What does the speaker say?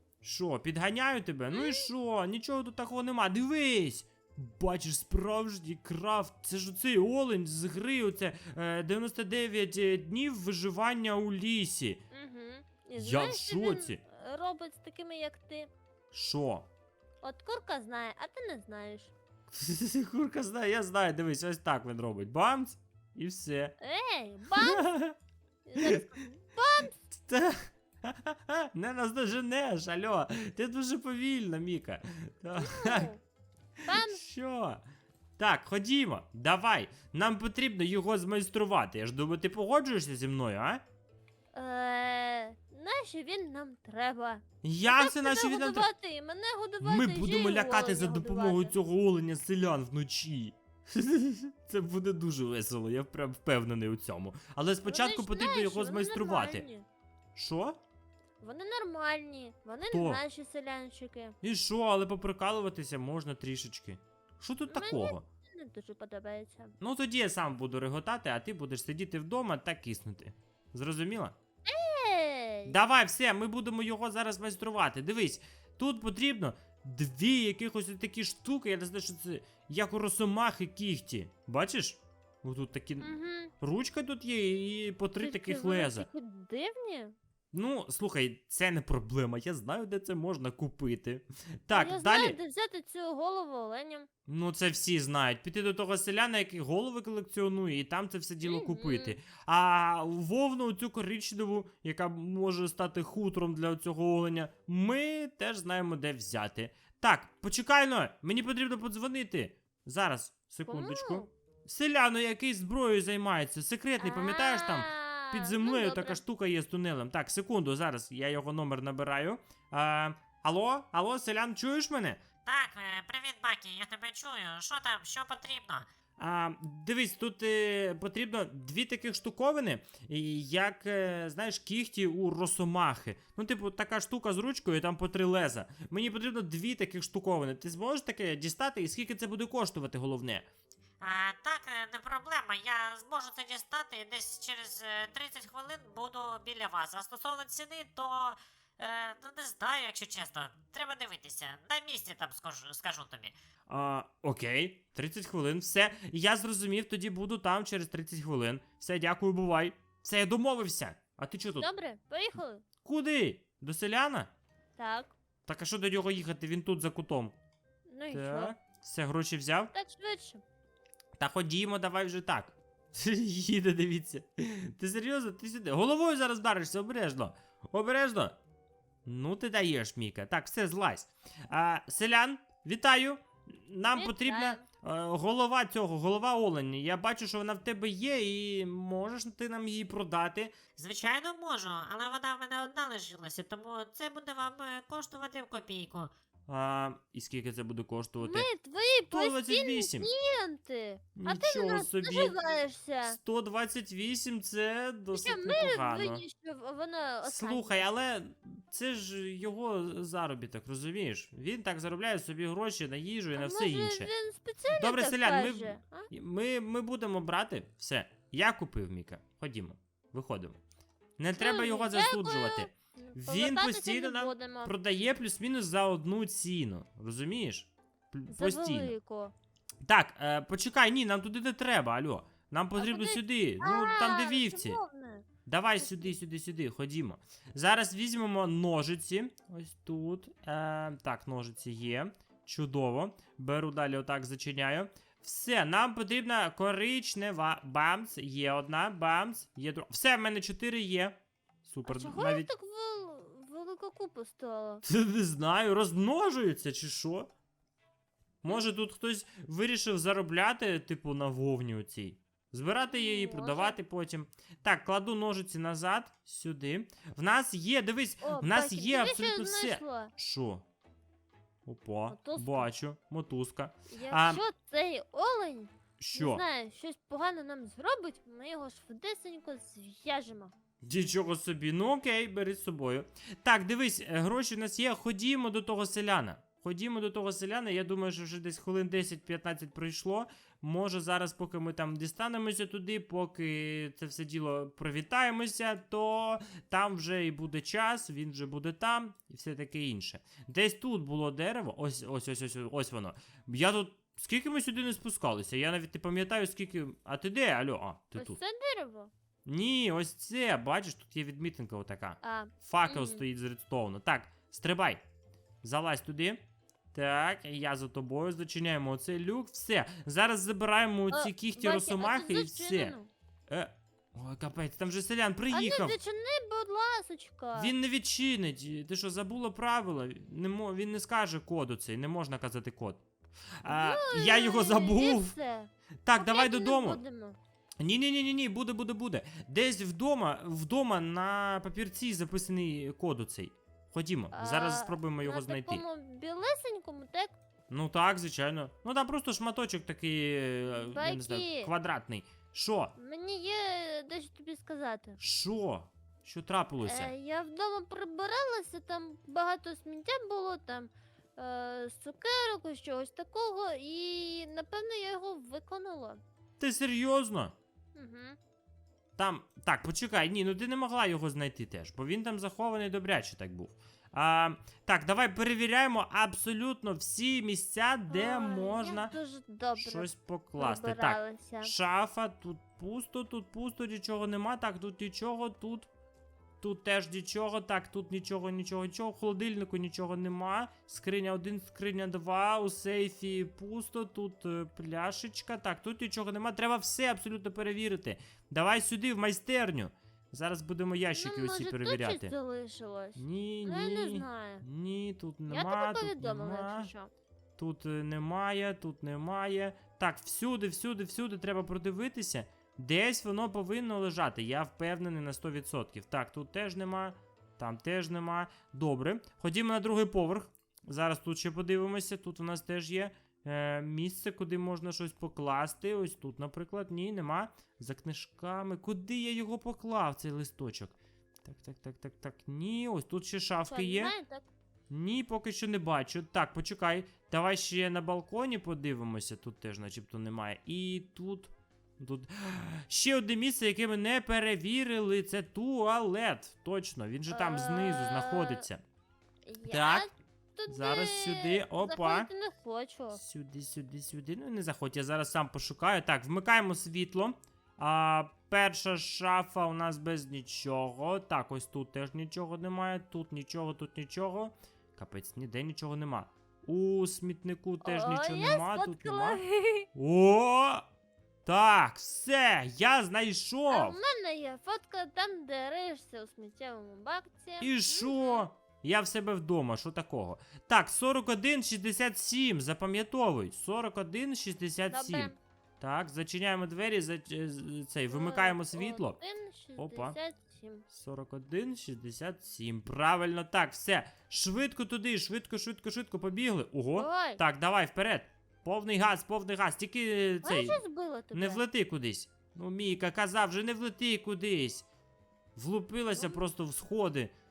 Що, підганяю тебе? Ну і що? Нічого тут такого нема. Дивись! Бачиш, справжній крафт. Це ж оцей олень з гри, оце е, 99 днів виживання у лісі. Угу. І Я знаєш, в він шоці. робить з такими, як ти. Що? От курка знає, а ти не знаєш. Курка знає, я знаю, дивись, ось так він робить. Бамц! І все. Ей, бам! Зараз Та- Не наздоженеш, алло. Ти дуже повільна, Міка. Так. ну, Бам! Що? Так, ходімо, давай. Нам потрібно його змайструвати. Я ж думаю, ти погоджуєшся зі мною, а? Е, нащо він нам треба? Як це наші від нам тр- годувати і мене годувати. Ми ще будемо й лякати за оленя допомогою годувати. цього оленя селян вночі. Це буде дуже весело, я прям впевнений у цьому. Але спочатку Вони ж потрібно наші, його вони змайструвати. нормальні. Що? Вони нормальні, вони Хто? не наші селянчики. І що, але поприкалуватися можна трішечки. Що тут Мені- такого? Не дуже подобається. Ну тоді я сам буду реготати, а ти будеш сидіти вдома та киснути. Зрозуміла? Ей! Давай, все, ми будемо його зараз майструвати. Дивись, тут потрібно дві якихось такі штуки, я не знаю, що це як у росомахи кігті. Бачиш? Отут такі. Угу. Ручка тут є і по три таких леза. Такі дивні. Ну, слухай, це не проблема. Я знаю, де це можна купити. Так, Я далі. знаю, де взяти цю голову оленя. Ну, це всі знають. Піти до того селяна, який голови колекціонує, і там це все діло Мгм. купити. А вовну, цю коричневу, яка може стати хутром для цього оленя, ми теж знаємо, де взяти. Так, почекай но, мені потрібно подзвонити. Зараз, секундочку. Кому? Селяну, який зброєю займається, секретний, пам'ятаєш там? А, Під ну, землею добре. така штука є з тунелем. Так, секунду, зараз я його номер набираю. А, алло, алло, селян, чуєш мене? Так, е, привіт, Бакі, я тебе чую. Що там, що потрібно? А, дивись, тут е, потрібно дві таких штуковини, як, е, знаєш, кіхті у росомахи. Ну, типу, така штука з ручкою, там по три леза. Мені потрібно дві таких штуковини. Ти зможеш таке дістати, і скільки це буде коштувати, головне? А, так, е, не проблема. Я зможу це дістати і десь через е, 30 хвилин буду біля вас. А стосовно ціни, то е, ну не знаю, якщо чесно. Треба дивитися. На місці там скажу, скажу тобі. А, окей, 30 хвилин, все. Я зрозумів, тоді буду там через 30 хвилин. Все, дякую, бувай. Все, я домовився. А ти чого тут? Добре, поїхали. Куди? До селяна? Так. Так а що до нього їхати? Він тут за кутом. Ну і що? Все, гроші взяв? Так швидше. Та ходімо, давай вже так. Їде, дивіться. Ти серйозно? Ти сюди. Головою зараз вдаришся, обережно. Обережно. Ну, ти даєш, Міка. Так, все, злазь. А, селян, вітаю. Нам потрібна е, голова цього, голова оленя. Я бачу, що вона в тебе є, і можеш ти нам її продати. Звичайно, можу, але вона в мене одна лишилася, тому це буде вам е, коштувати в копійку. А, і скільки це буде коштувати? Ми твої постійні 128. клієнти. А ти на Нічого нас собі. наживаєшся. 128 це досить ми непогано. винні, що вона остання. Слухай, але це ж його заробіток, розумієш? Він так заробляє собі гроші на їжу і на все може, інше. Він спеціально Добре, так селян, ми- каже, а? Ми, ми будемо брати все. Я купив Міка. Ходімо, виходимо. Не треба його дякую. засуджувати. Він Повертатися постійно не нам будемо. Продає плюс-мінус за одну ціну. Розумієш? П- За Постійно. велику. Так, е, почекай, ні, нам туди не треба, алло. Нам потрібно куди? сюди. Ну, там де А, вівці. Давай сюди, сюди, сюди, ходімо. Зараз візьмемо ножиці. Ось тут. Е, так, ножиці є. Чудово. Беру далі, отак зачиняю. Все, нам потрібна коричнева. Бамс, є одна, бамс, є друга. Все, в мене чотири є. Супер. А чого Навіть так вел... велика купа стала? не знаю, розмножуються чи що? Може тут хтось вирішив заробляти, типу, на вовні оцій. Збирати її, Може. продавати потім. Так, кладу ножиці назад, сюди. В нас є, дивись, О, в нас Бакі, є диви, що я абсолютно все. знайшла. Що? Опа, Мотузка. бачу, мотузка. Якщо цей олень, не Що? знаю, щось погане нам зробить, ми його швидесенько зв'яжемо. Нічого собі, ну окей, бери з собою. Так, дивись, е, гроші в нас є. Ходімо до того селяна. Ходімо до того селяна. Я думаю, що вже десь хвилин 10-15 пройшло. Може, зараз, поки ми там дістанемося туди, поки це все діло привітаємося, то там вже і буде час, він вже буде там, і все таке інше. Десь тут було дерево. Ось, ось, ось, ось, ось воно. Я тут. Скільки ми сюди не спускалися? Я навіть не пам'ятаю, скільки. А ти де? Алло, а, ти Ось тут. це дерево. Ні, ось це, бачиш, тут є відмітинка отака. А, Факел Мгм. стоїть з редстоуну. Так, стрибай. Залазь туди. Так, я за тобою зачиняємо оцей люк. Все. Зараз забираємо О, ці кіхті росомахи і все. Е. Ой, капець, там же селян А не приїхав. зачини, будь ласочка. Він не відчинить. Ти що, забула правила? Не мо... Він не скаже коду цей, не можна казати код. А, я його забув. все. Так, давай Купляти не додому. будемо. Ні, ні, ні, буде, буде, буде. Десь вдома, вдома на папірці записаний код оцей. Ходімо, зараз А, спробуємо його На знайти. такому білесенькому, так? Ну так, звичайно. Ну там просто шматочок такий, е, я не знаю, квадратний. Що? Мені є дещо тобі сказати. Що? Що трапилося? Е, я вдома прибиралася, там багато сміття було, там е, з цукерок, чогось такого, і напевно я його виконала. Ти серйозно? Угу. Там. Так, почекай, ні, ну ти не могла його знайти теж, бо він там захований добряче так був. А, так, давай перевіряємо абсолютно всі місця, де можна дуже добре щось покласти. Так. Шафа, тут пусто, тут пусто, нічого нема. Так, тут нічого, тут. Тут теж нічого, так, тут нічого, нічого, нічого. В холодильнику нічого нема. Скриня 1, скриня 2, у сейфі пусто, тут е, пляшечка. Так, тут нічого нема. Треба все абсолютно перевірити. Давай сюди, в майстерню. Зараз будемо ящики ну, усі може, тут перевіряти. щось залишилось? Ні, Ну, я не ні. знаю. Ні, тут я нема, тобі тут повідомила, нема. якщо що. Тут е, немає, тут немає. Так, всюди, всюди, всюди треба продивитися. Десь воно повинно лежати. Я впевнений на 100%. Так, тут теж нема, там теж нема. Добре. Ходімо на другий поверх. Зараз тут ще подивимося. Тут у нас теж є е, місце, куди можна щось покласти. Ось тут, наприклад, ні, нема. За книжками. Куди я його поклав, цей листочок? Так, так, так, так, так. Ні, ось тут ще шафки є. Ні, поки що не бачу. Так, почекай. Давай ще на балконі подивимося. Тут теж начебто немає. І тут. Тут ще одне місце, яке ми не перевірили. Це туалет. Точно, він же там знизу Е, знаходиться. Я Так, туди зараз сюди, опа. заходити не хочу. Сюди, сюди, сюди. Ну не заходь, я зараз сам пошукаю. Так, вмикаємо світло. А, перша шафа у нас без нічого. Так, ось тут теж нічого немає. Тут нічого, тут нічого. Капець, ніде нічого нема. У смітнику теж О, нічого я нема, тут сфоткала. нема. О! Так, все, я А знайшов. в мене є фотка там, де ришся у сміттєвому бакці. І що? Я в себе вдома, що такого? Так, 41,67, запам'ятовуй. 41,67. Добре. Так, зачиняємо двері, за, е, з- цей, вимикаємо світло. 1,67. Опа. 41,67. Правильно, так, все. Швидко туди, швидко, швидко, швидко побігли. Ого. Ой, Так, давай вперед. Повний газ, повний газ. Тільки е, цей. що збило тебе? Не влети кудись. Ну, Міка казав же, не влети кудись. Влупилася Ну, просто в сходи.